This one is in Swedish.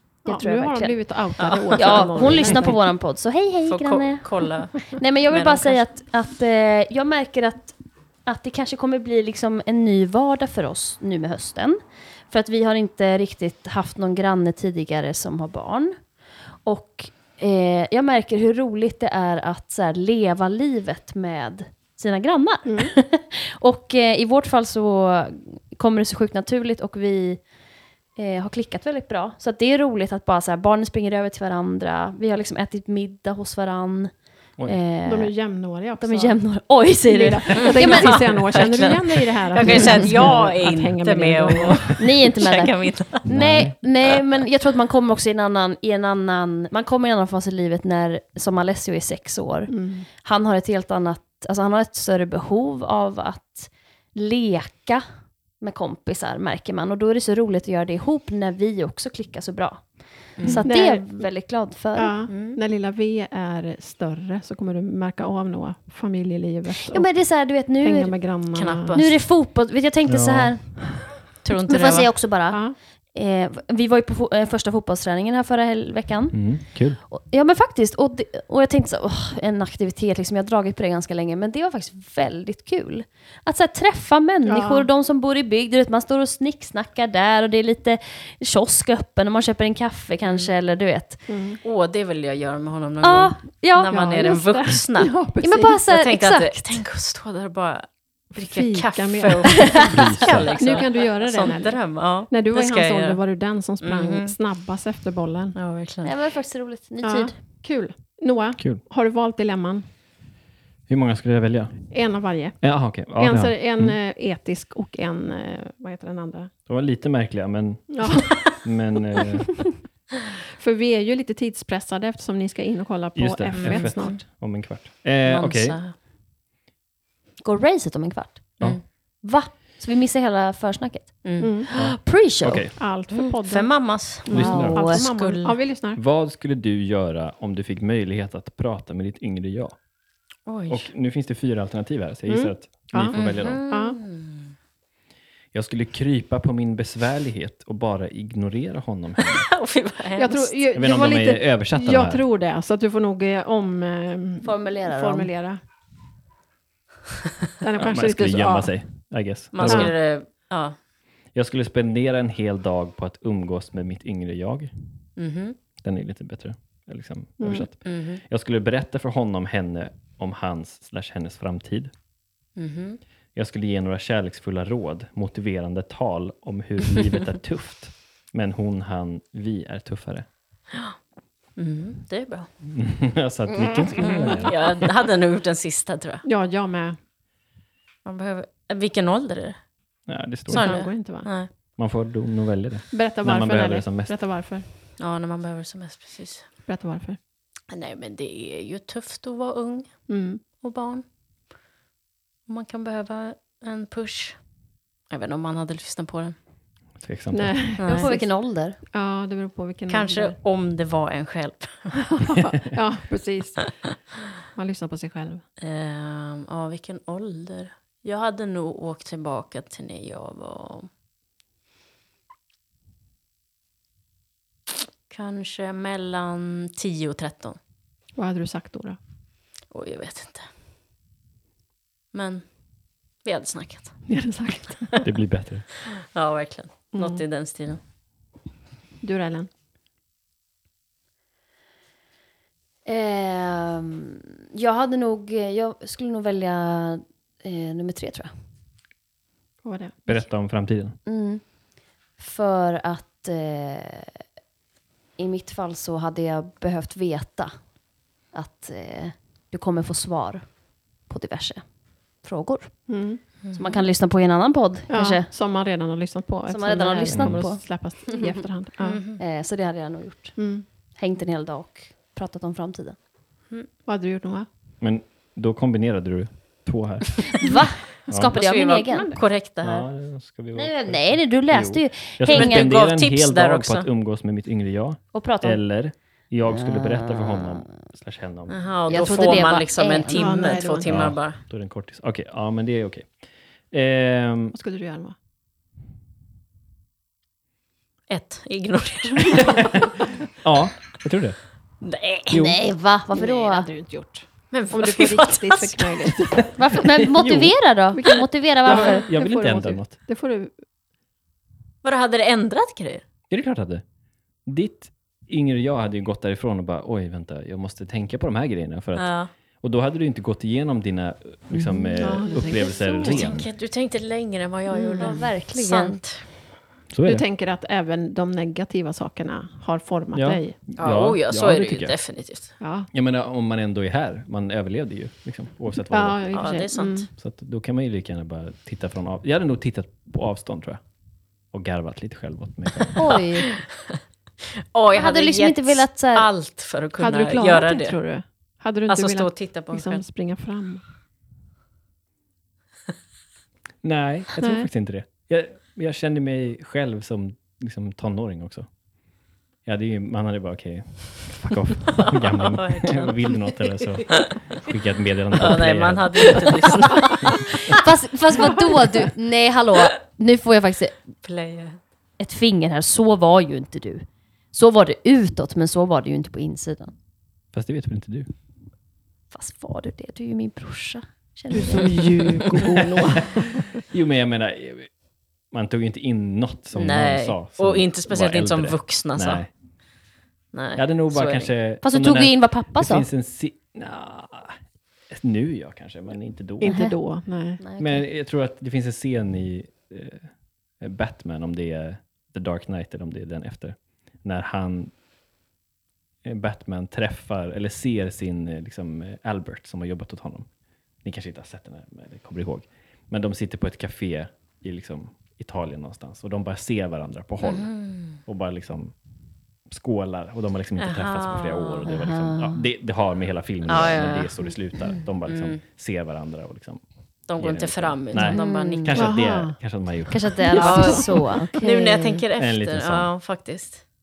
Det Ja, tror jag nu har de verkligen. blivit outade åt Ja, alla hon håll. lyssnar på våran podd, så hej hej Får granne. ko- kolla. Nej men jag vill Men bara de säga att, att eh, jag märker att, att det kanske kommer bli liksom en ny vardag för oss nu med hösten. För att vi har inte riktigt haft någon granne tidigare som har barn. Och eh, jag märker hur roligt det är att så här, leva livet med sina grannar. Mm. och eh, i vårt fall så kommer det så sjukt naturligt och vi eh, har klickat väldigt bra. Så att det är roligt att bara så här, barnen springer över till varandra. Vi har liksom ätit middag hos varann. Oj. Eh, De är jämnåriga också. de är jämnåriga. Oj, säger du. Lilla. Jag tänkte precis säga Noah, känner du igen dig i det här? Jag kan ju säga att jag är Att hänga inte med dina och grannar. Ni är inte med käka där. middag. Nej, nej, men jag tror att man kommer också i en annan, i en annan, man kommer i en annan fas i livet när, som Alessio är sex år. Mm. Han har ett helt annat, alltså han har ett större behov av att leka med kompisar märker man. Och då är det så roligt att göra det ihop när vi också klickar så bra. Så att det är jag väldigt glad för. Ja. Ja, När lilla V är större så kommer du märka av Noah, familjelivet och men det är så här, du vet nu, hänga är- med grannarna. Knappast. nu är det fotboll, Vet, jag tänkte så här, Tror inte nu får jag det säga va? också bara, Ja. eh, vi var ju på fo- eh, första fotbollsträningen här förra hel- veckan. Mm, kul. Och- Ja men faktiskt, och, det, och jag tänkte så här, åh, en aktivitet, liksom, jag har dragit på det ganska länge, men det var faktiskt väldigt kul. Att så här, träffa människor, Ja. och de som bor i bygd, du vet, man står och snicksnackar där och det är lite kiosk öppen och man köper en kaffe kanske, eller du vet. Mm. Åh, det vill jag göra med honom någon Mm. Ja, gång. ja. När man Ja, är den just det. vuxna. Ja, ja precis. men bara så här, jag tänkte exakt. att tänk att stå där och bara dricka Fika kaffe med- och fika Frysa. liksom. Nu kan du göra det. Sån Nelly. dröm, ja. När du var Det i ska hans jag ålder göra. var du den som sprang Mhm. snabbast efter bollen. Ja, verkligen. Nej men det var faktiskt roligt, ny Ja, tid. Kul. Noah, kul. har du valt dilemman? Hur många skulle jag välja? En av varje. Eh, Jaha, okej. Ja, en det så, har- en Mm. eh, etisk och en, eh, vad heter den andra? De var lite märkliga, men... Ja. men eh, För vi är ju lite tidspressade eftersom ni ska in och kolla på Just det, F1, F1. snart. om en kvart. Eh, Monza. okej. Går racet om en kvart? Ja. Mm. Va? Så vi missar hela försnacket? Mm. Mm. Pre-show? Okej. Allt för podden. För mammas. Lyssna då. Wow. Allt för mamman. Skull. Ja, vi lyssnar. Vad skulle du göra om du fick möjlighet att prata med ditt yngre jag? Oj. Och nu finns det fyra alternativ här, så jag gissar Mm. att Ja. Mm-hmm. ni får välja dem. Ja. Jag skulle krypa på min besvärlighet och bara ignorera honom. Och Fy vad hemskt. Jag, tror, jag, Jag vet inte det om var de är lite, översatta de jag här. tror det, så att du får nog eh, om, eh, Formulera dem. formulera. Den är ja, kanske man lite skulle så- gömma ja. sig, I guess. Man skulle... Ja. Jag skulle spendera en hel dag på att umgås med mitt yngre jag. Mhm. Den är lite bättre eh, liksom, Mm. översatt. Jag skulle berätta för honom, henne, om hans slash hennes framtid. Mhm. Jag skulle ge några kärleksfulla råd, motiverande tal om hur livet är tufft. Men hon, han, vi är tuffare. Mhm. Det är bra. Så att vilken skulle Mm. du välja? Jag hade nog gjort den sista tror jag. Ja, jag med. Man behöver... Eh, Vilken ålder är det? Ja, det står Det Sa inte. du? framgår inte va? Nej. Man får då nog välja det. Berätta När man varför, behöver Nelly. det som mest. Berätta varför. Ja, när man behöver som mest. Precis. Berätta varför. Nej, men det är ju tufft att vara ung. Mm. och barn. Och Man kan behöva en push. Även om man hade lyssnat på den. Tveksamt. Nej. Det beror på vilken ålder. Ja, det beror på vilken Kanske ålder. om det var en själv. ja, precis. Man lyssnar på sig själv. Ehm, ja, vilken ålder. Jag hade nog åkt tillbaka till när jag var... Kanske mellan 10 och 13. Vad hade du sagt då? då? Oj, jag vet inte. Men vi hade snackat. Ni hade sagt. Mm. Det blir bättre. Ja, verkligen. Något i den stilen. Du då, Ellen? Ehm, jag hade nog, jag skulle nog välja eh, nummer tre tror jag. Vad var det? Berätta om framtiden. Mm. För att eh, i mitt fall så hade jag behövt veta att eh, du kommer få svar på diverse frågor. Mm. Som man kan lyssna på i en annan podd kanske. Ja, som man redan har lyssnat på. eftersom redan har det här lyssnat kommer på. att släppas i efterhand. Ja. Eh, så det hade jag nog gjort. Mm. Hängt en hel dag och pratat om framtiden. Vad hade du gjort, Noah? Men då kombinerade du två här. Va? Skapade jag Måste vi min vara egen? korrekta här. Ja, det ska vi vara Nej, nej, nej, du läste ju Jag skulle Hänga- Men du spendera gav en tips hel där dag också. på att umgås med mitt yngre jag. och pratade om... Eller jag skulle berätta för honom, slash henne om. Jaha, och Jag då trodde får det man var liksom en en. timme, Ja, nej, det två var- timmar Ja. bara. Då är det en kortis. Okej, ja men det är okej. Ehm, Vad skulle du göra Alma? Ett, ignorera. ja, jag tror det. Nej, Jo. Nej, va? Varför Nej, det då? hade du inte gjort. men Om du varför på var riktigt taskig? fick möjlighet. Varför? Men motivera då. Motivera varför. Jag Det vill får inte du ändra motiv- något. Det får du Vadå, hade det ändrat grejer? Det är det klart att det. Ditt yngre jag hade ju gått därifrån och bara oj vänta, jag måste tänka på de här grejerna. För att, Ja. Och då hade du inte gått igenom dina liksom, eh, Ja, du tänker upplevelser så. Du, ren. tänker, du tänkte längre än vad jag gjorde. Ja, verkligen. Sant. Så är Du det. tänker att även de negativa sakerna har format Ja. dig? Ja, ja, oh ja, så är det ju tycker jag. definitivt. Ja, Jag menar om man ändå är här, man överlevde ju. Liksom, oavsett vad det var. i och för Ja, sig. det är sant. Mm. Så att då kan man ju lika gärna bara titta från av. Jag hade nog tittat på avstånd tror jag. Och garvat lite själv åt mig själv. Oj. Åh, jag hade liksom gett inte velat så här- allt för att kunna Hade du klarat göra det, det. tror du? Hade du inte Alltså stå och velat titta på mig liksom, själv. springa fram? Nej, jag tror Nej. faktiskt inte det. Jag, jag kände mig själv som liksom, tonåring också. Ja, det är ju, man hade bara okej, fuck off, gamling. verkligen. Vill du något eller så skicka ett meddelande på Ja, nej, player. man hade ju inte lyssnat. Fast, fast vadå du? Nej, hallå. Nu får jag faktiskt Player. ett finger här. Så var ju inte du. Så var det utåt, men så var det ju inte på insidan. Fast det vet väl inte du? Fast var du det? Du är ju min brorsa. Känner Du du är så mjuk och god Jo, men jag menar, man tog ju inte in något som någon nej, sa. som och inte speciellt var inte som äldre. vuxna sa. Nej, Nej, jag hade nog så bara är det. kanske... Fast som du tog den ju där- in vad pappa Det sa. finns en... Si- Nja, nu ja kanske, men inte då. Inte då, nej. Nej, okej. Men jag tror att det finns en scen i eh, Batman, om det är The Dark Knight eller om det är den efter, när han, eh, Batman träffar eller ser sin eh, liksom, eh, Albert som har jobbat åt honom. Ni kanske inte har sett den här, men jag kommer ihåg. Men de sitter på ett café i liksom, Italien någonstans och de bara ser varandra på håll Mm. och bara liksom skålar och de har liksom inte träffats på flera år. Och det, var liksom, ja, det, det har med hela filmen Ja, att göra, ja, men ja. Mm. det är så det slutar. De bara liksom ser varandra och liksom De Ge går inte den fram, lite. utan Nej. de bara nickar. Kanske att, det, Aha. kanske att man har gjort. Kanske att det är alltså Ja. så. okej. Nu när jag tänker En liten efter, sån. ja faktiskt.